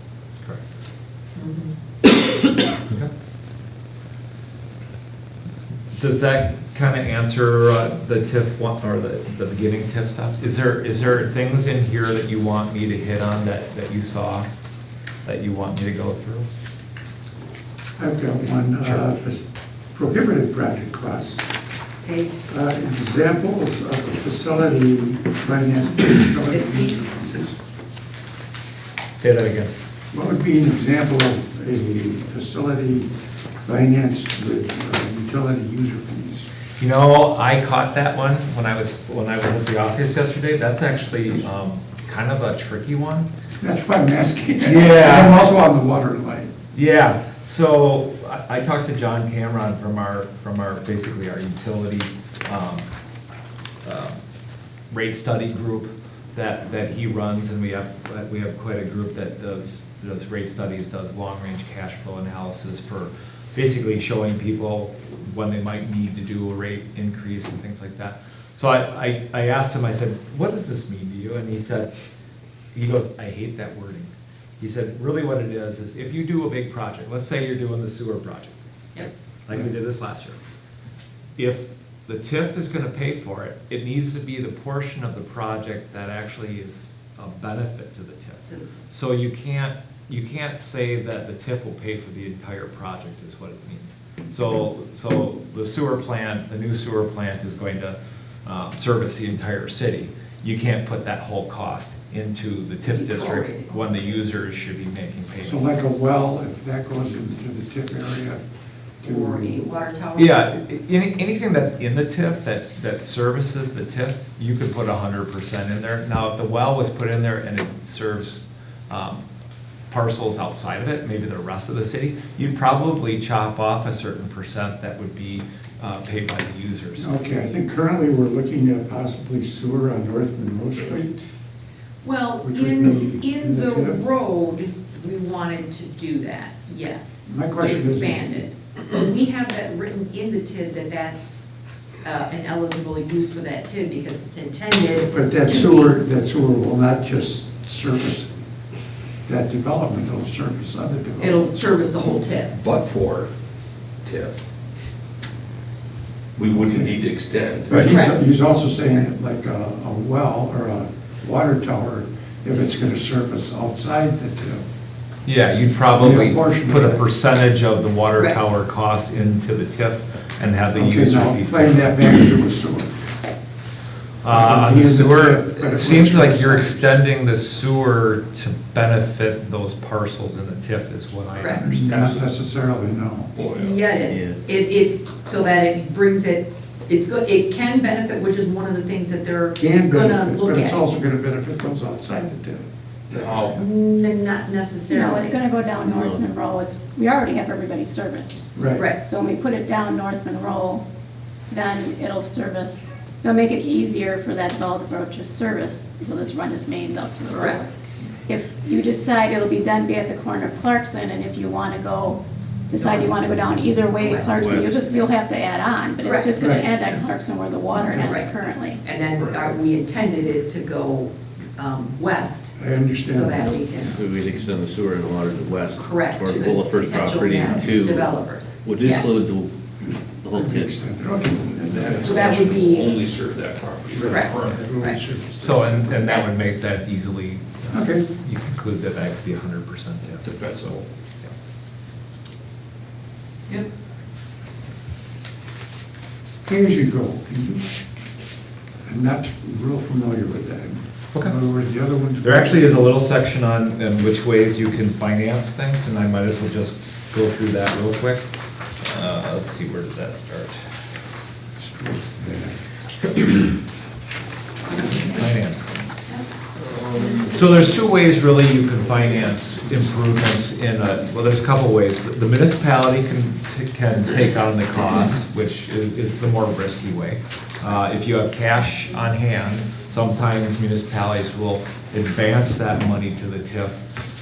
that's correct. Okay. Does that kind of answer uh, the TIF one, or the, the beginning TIF stuff? Is there, is there things in here that you want me to hit on that, that you saw, that you want me to go through? I've got one, uh, for s- prohibited project costs. Okay, Uh, Examples of facility finance. Say that again. What would be an example of a facility financed with uh, utility user fees? You know, I caught that one when I was, when I was at the office yesterday. That's actually um, kind of a tricky one. That's why I'm asking. Yeah. I'm also on the water line. Yeah, so I, I talked to John Cameron from our, from our, basically our utility, um, um, rate study group that, that he runs, and we have, that we have quite a group that does, does rate studies, does long-range cash flow analysis for basically showing people when they might need to do a rate increase and things like that. So I, I, I asked him, I said, what does this mean to you? And he said, he goes, I hate that wording. He said, really what it is, is if you do a big project, let's say you're doing the sewer project, yep, like we did this last year. If the TIF is gonna pay for it, it needs to be the portion of the project that actually is a benefit to the To TIF. the- So you can't, you can't say that the TIF will pay for the entire project is what it means. So, so the sewer plant, the new sewer plant is going to, um, service the entire city. You can't put that whole cost into the TIF district when the users should be making payments. So like a well, if that goes into the tip area to. or a water tower. Yeah, i- any, anything that's in the TIF that, that services the TIF, you could put hundred percent in there. Now, if the well was put in there and it serves, um, parcels outside of it, maybe the rest of the city, you'd probably chop off a certain percent that would be, uh, paid by the users. Okay, I think currently we're looking at possibly sewer on North Monroe Street. Well, Which would in, be in in the the TIF? road, we wanted to do that, yes. My question is- Expanded. But we have that written in the TID that that's uh, an eligible use for that TID because it's intended. But that to be- sewer, that sewer will not just service that development, it'll service other developments. It'll service the whole TID. But for TIF, we wouldn't need to extend. But he's, Correct. he's also saying that like a, a well or a water tower, if it's gonna service outside the TIF, Yeah, you'd probably Yeah, portion of put a it. percentage of the water Right. tower cost into the TIF and have the okay, user now be. playing that back to a sewer. Uh, Be in the sewer, TIF, but it it seems works like both you're sides. extending the sewer to benefit those parcels in the TIF is what I Correct. understand. Not necessarily, no. Yeah, it is. It, it's, so that it brings it, it's good, it can benefit, which is one of the things that they're Can gonna benefit, look but it's at. also gonna benefit those outside the TIF. Oh. N- Not No, it's necessarily. gonna go down North Monroe, it's, we already have everybody serviced. Right. Right, So when we put it down North Monroe, then it'll service, they'll make it easier for that developer to service, he'll just run his mains up to the road. Correct. If you decide it'll be, then be at the corner of Clarkson, and if you wanna go, decide you wanna go down either way West. Clarkson, you'll West. just, you'll have to add on, but it's just gonna Right. end at Clarkson where the water Right. ends currently. and then uh, we intended it to go um, west, I understand. so that we can So we'd extend the sewer and water to west. correct to Toward the Willow First potential property next to. developers. Which Yes. includes the whole pitch. Extended, okay, and that- So that would be- Only serve that property. Correct. Right. So, and, and that would make that easily, uh, Okay. you conclude that that could be hundred percent TIF. Defense zone. Yep. Pay as you go, can you, I'm not real familiar with that. Okay. In other words, the other ones. There actually is a little section on, on which ways you can finance things, and I might as well just go through that real quick. Uh, let's see, where did that start? Finance. So there's two ways really you can finance improvements in a, well, there's a couple ways. The municipality can, can take on the cost, which is, is the more risky way. Uh, if you have cash on hand, sometimes municipalities will advance that money to the TIF